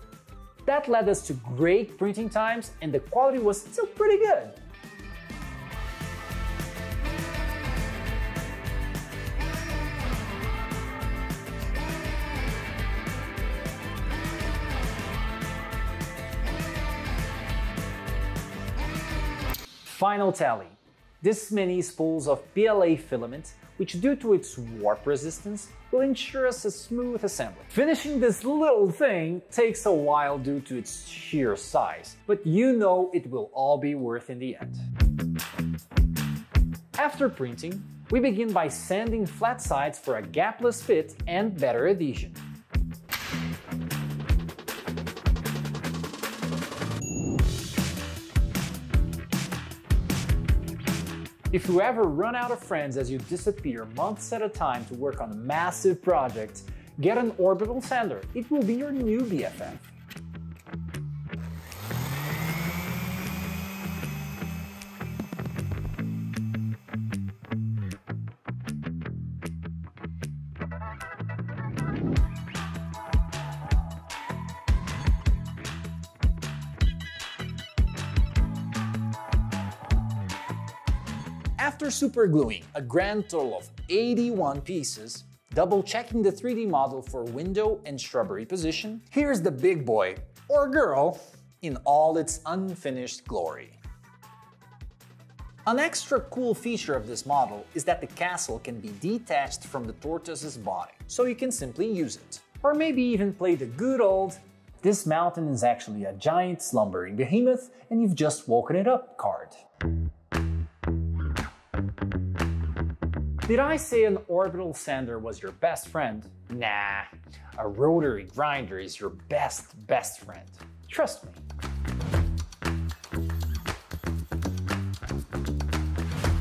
That led us to great printing times and the quality was still pretty good. Final tally. This mini spools of PLA filament, which due to its warp resistance, will ensure us a smooth assembly. Finishing this little thing takes a while due to its sheer size, but you know it will all be worth in the end. After printing, we begin by sanding flat sides for a gapless fit and better adhesion. If you ever run out of friends as you disappear months at a time to work on a massive project, get an orbital sander. It will be your new BFF. After supergluing a grand total of 81 pieces, double checking the 3D model for window and shrubbery position, here's the big boy, or girl, in all its unfinished glory. An extra cool feature of this model is that the castle can be detached from the tortoise's body, so you can simply use it. Or maybe even play the good old this mountain is actually a giant slumbering behemoth and you've just woken it up card. Did I say an orbital sander was your best friend? Nah, a rotary grinder is your best, best friend. Trust me.